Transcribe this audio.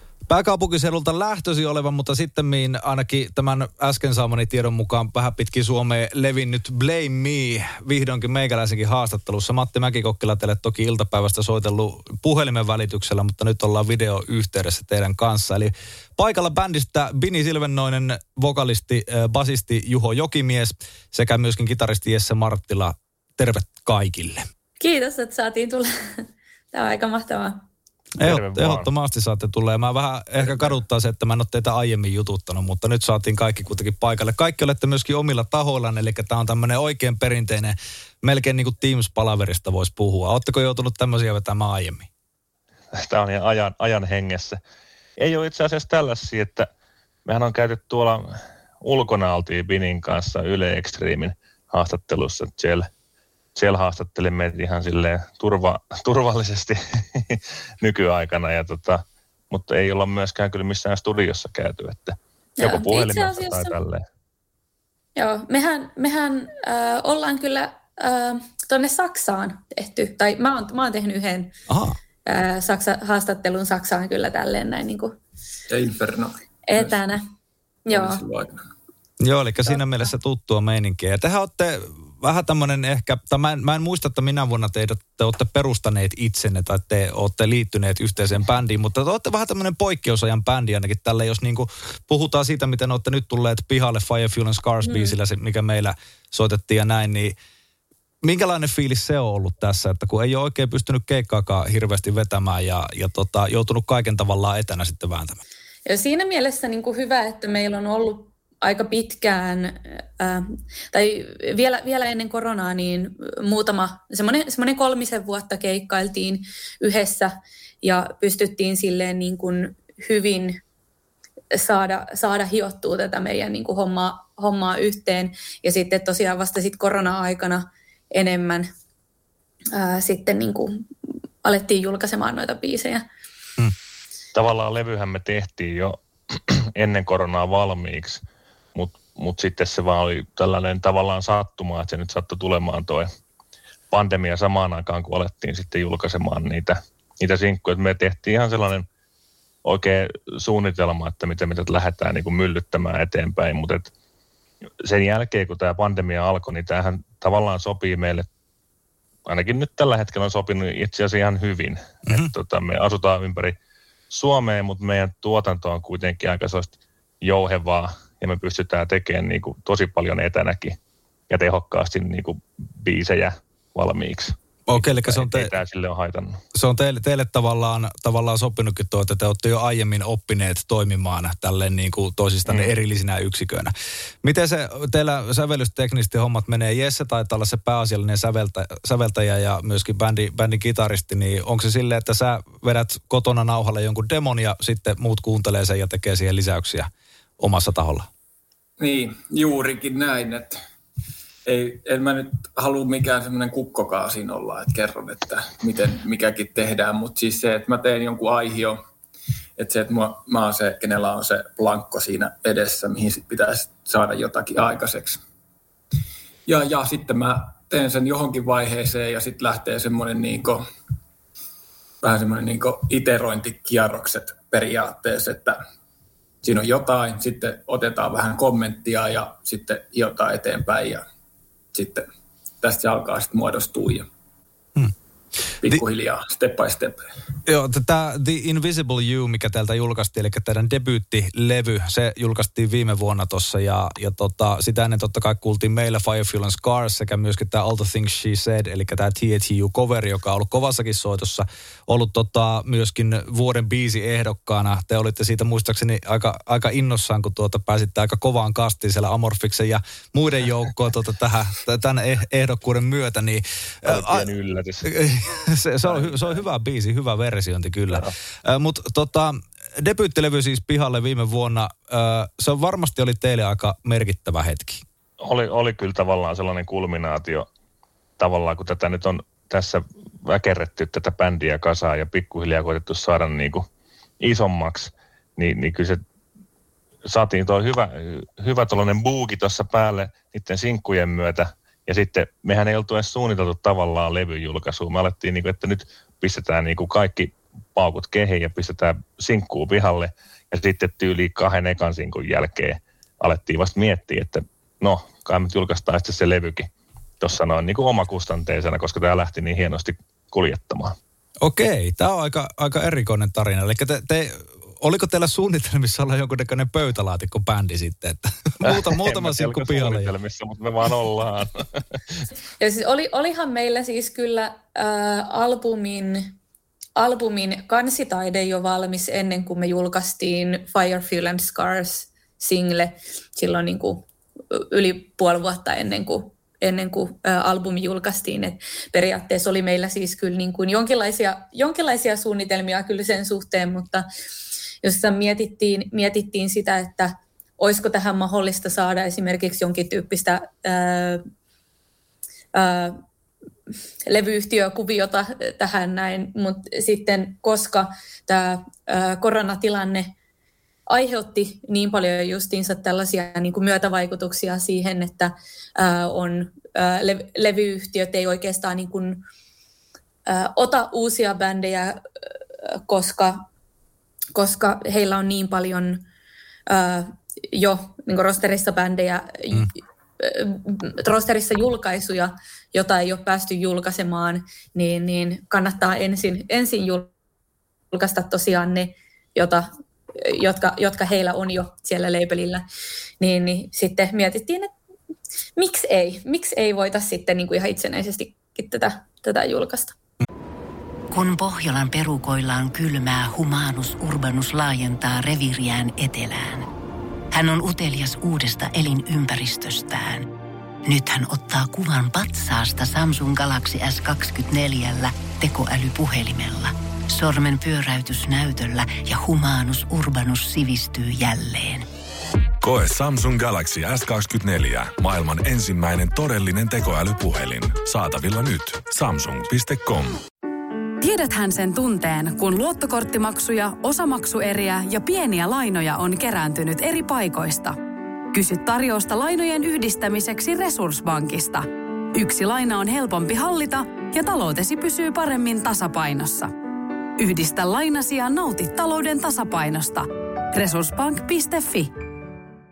Pääkaupunkiseudulta lähtösi oleva, mutta sitten ainakin tämän äsken saamani tiedon mukaan vähän pitkin Suomeen levinnyt Blame Me vihdoinkin meikäläisenkin haastattelussa. Matti Mäkikokkila teille toki iltapäivästä soitellut puhelimen välityksellä, mutta nyt ollaan videoyhteydessä teidän kanssa. Eli paikalla bändistä Bini Silvennoinen, vokalisti, basisti Juho Jokimies sekä myöskin kitaristi Jesse Marttila. Terve kaikille. Kiitos, että saatiin tulla. Tämä on aika mahtavaa. Ehdot, ehdottomasti saatte tulla. Ja mä vähän ehkä kaduttaa se, että mä en ole teitä aiemmin jututtanut, mutta nyt saatiin kaikki kuitenkin paikalle. Kaikki olette myöskin omilla tahoillaan, eli tämä on tämmöinen oikein perinteinen, melkein niin kuin Teams-palaverista voisi puhua. Oletteko joutunut tämmöisiä vetämään aiemmin? Tämä on ajan, ajan hengessä. Ei ole itse asiassa tällaisia, että mehän on käyty tuolla ulkona oltiin Binin kanssa Yle Extremin haastattelussa siellä – siellä haastattelin meitä ihan silleen turva, turvallisesti nykyaikana, ja tota, mutta ei olla myöskään kyllä missään studiossa käyty, että joko puhelimessa tai tälleen. Joo, mehän, mehän äh, ollaan kyllä äh, tuonne Saksaan tehty, tai mä oon, mä oon tehnyt yhden äh, Saksa, haastattelun Saksaan kyllä tälleen näin niin kuin Inferno. Etänä. Joo. Joo, eli siinä mielessä tuttua meininkiä. Ja tehän olette vähän tämmöinen ehkä, tai mä en, mä en muista, että minä vuonna teidät, te olette perustaneet itsenne tai te olette liittyneet yhteiseen bändiin, mutta te olette vähän tämmöinen poikkeusajan bändi ainakin tälle, jos niinku puhutaan siitä, miten olette nyt tulleet pihalle Fire Fuel and Scars mm. biisillä, mikä meillä soitettiin ja näin, niin minkälainen fiilis se on ollut tässä, että kun ei ole oikein pystynyt keikkaakaan hirveästi vetämään ja, ja tota, joutunut kaiken tavallaan etänä sitten vääntämään? Ja siinä mielessä niin kuin hyvä, että meillä on ollut aika pitkään, äh, tai vielä, vielä ennen koronaa, niin muutama, semmoinen, semmoinen kolmisen vuotta keikkailtiin yhdessä ja pystyttiin silleen niin kuin hyvin saada, saada hiottua tätä meidän niin kuin hommaa, hommaa yhteen. Ja sitten tosiaan vasta sitten korona-aikana enemmän ää, sitten niin kuin alettiin julkaisemaan noita biisejä. Hmm. Tavallaan levyhän me tehtiin jo ennen koronaa valmiiksi mutta mut sitten se vaan oli tällainen tavallaan sattuma, että se nyt sattui tulemaan tuo pandemia samaan aikaan, kun alettiin sitten julkaisemaan niitä, niitä sinkkuja. Me tehtiin ihan sellainen oikea suunnitelma, että miten me lähdetään niin kuin myllyttämään eteenpäin, mutta et sen jälkeen, kun tämä pandemia alkoi, niin tämähän tavallaan sopii meille, ainakin nyt tällä hetkellä on sopinut itse asiassa ihan hyvin. Mm-hmm. Että tota, me asutaan ympäri Suomea, mutta meidän tuotanto on kuitenkin aika jouhevaa ja me pystytään tekemään niin kuin tosi paljon etänäkin ja tehokkaasti niin kuin biisejä valmiiksi. Okei, eli se on, te, sille on haitannut. se on teille, teille tavallaan, tavallaan sopinutkin tuo, että te olette jo aiemmin oppineet toimimaan tälleen niin kuin toisistanne mm. erillisinä yksiköinä. Miten se teillä sävellysteknisesti hommat menee? Jesse taitaa olla se pääasiallinen säveltä, säveltäjä ja myöskin bändi, bändin kitaristi, niin onko se silleen, että sä vedät kotona nauhalle jonkun demon ja sitten muut kuuntelee sen ja tekee siihen lisäyksiä? Omassa taholla. Niin, juurikin näin, että ei, en mä nyt halua mikään semmoinen kukkokaa siinä olla, että kerron, että miten mikäkin tehdään, mutta siis se, että mä teen jonkun aihio, että se, että mä, mä oon se, kenellä on se plankko siinä edessä, mihin sit pitäisi saada jotakin aikaiseksi. Ja, ja sitten mä teen sen johonkin vaiheeseen ja sitten lähtee semmoinen niinku, vähän semmoinen niinku iterointikierrokset periaatteessa, että siinä on jotain, sitten otetaan vähän kommenttia ja sitten hiotaan eteenpäin ja sitten tästä se alkaa sitten muodostua. Pikkuhiljaa, step by step. Joo, tämä The Invisible You, mikä teiltä julkaistiin, eli teidän debyyttilevy, se julkaistiin viime vuonna tuossa ja, ja tota, sitä ennen totta kai kuultiin meillä Fire Fuel and Scars sekä myöskin tämä All the Things She Said, eli tämä THU-cover, joka on ollut kovassakin soitossa, ollut tota, myöskin vuoden biisi ehdokkaana. Te olitte siitä muistaakseni aika, aika innossaan, kun tuota pääsitte aika kovaan kastiin siellä Amorfiksen ja muiden joukkoon tuota, tähän, tämän eh, ehdokkuuden myötä. Niin, ää, yllätys. se, se, on, se on hyvä biisi, hyvä versiointi kyllä. Mutta tota, debyyttilevy siis pihalle viime vuonna. se on varmasti oli teille aika merkittävä hetki. Oli, oli kyllä tavallaan sellainen kulminaatio, tavallaan kun tätä nyt on tässä väkerretty tätä bändiä kasaan ja pikkuhiljaa koetettu saada niin kuin isommaksi, niin, niin kyllä se saatiin tuo hyvä, hyvä tuollainen buuki tuossa päälle niiden sinkkujen myötä. Ja sitten mehän ei oltu edes suunniteltu tavallaan levyjulkaisuun. Me alettiin, niin kuin, että nyt pistetään niin kuin kaikki paukut kehiin ja pistetään sinkkuun pihalle. Ja sitten tyyli kahden ekan sinkun jälkeen alettiin vasta miettiä, että no, kai me julkaistaan sitten se levykin tuossa noin niin kuin omakustanteisena, koska tämä lähti niin hienosti kuljettamaan. Okei, tämä on aika, aika erikoinen tarina. Eli te, te oliko teillä suunnitelmissa olla jonkunnäköinen pöytälaatikko bändi sitten, että muuta, muutama silkku pihalle? suunnitelmissa, mutta me vaan ollaan. ja siis oli, olihan meillä siis kyllä äh, albumin, albumin kansitaide jo valmis ennen kuin me julkaistiin Fire, Fuel and Scars single silloin niin kuin yli puoli vuotta ennen kuin ennen kuin ä, albumi julkaistiin. Et periaatteessa oli meillä siis kyllä niin kuin jonkinlaisia, jonkinlaisia suunnitelmia kyllä sen suhteen, mutta jossa mietittiin, mietittiin sitä, että olisiko tähän mahdollista saada esimerkiksi jonkin tyyppistä ää, ää, levyyhtiökuviota tähän näin, mutta sitten koska tämä koronatilanne aiheutti niin paljon justiinsa tällaisia niin kuin myötävaikutuksia siihen, että ää, on, ää, le- levyyhtiöt ei oikeastaan niin kuin, ää, ota uusia bändejä, koska koska heillä on niin paljon uh, jo niin rosterissa bändejä, mm. rosterissa julkaisuja, jota ei ole päästy julkaisemaan, niin, niin kannattaa ensin, ensin julkaista tosiaan ne, jota, jotka, jotka heillä on jo siellä labelillä. Niin, niin sitten mietittiin, että miksi ei, miksi ei voita sitten niin kuin ihan itsenäisesti tätä, tätä julkaista. Kun Pohjolan perukoillaan kylmää, humanus urbanus laajentaa reviriään etelään. Hän on utelias uudesta elinympäristöstään. Nyt hän ottaa kuvan patsaasta Samsung Galaxy S24 tekoälypuhelimella. Sormen pyöräytys näytöllä ja humanus urbanus sivistyy jälleen. Koe Samsung Galaxy S24. Maailman ensimmäinen todellinen tekoälypuhelin. Saatavilla nyt. Samsung.com. Tiedäthän sen tunteen, kun luottokorttimaksuja, osamaksueriä ja pieniä lainoja on kerääntynyt eri paikoista. Kysy tarjousta lainojen yhdistämiseksi Resurssbankista. Yksi laina on helpompi hallita ja taloutesi pysyy paremmin tasapainossa. Yhdistä lainasi ja nauti talouden tasapainosta. Resurssbank.fi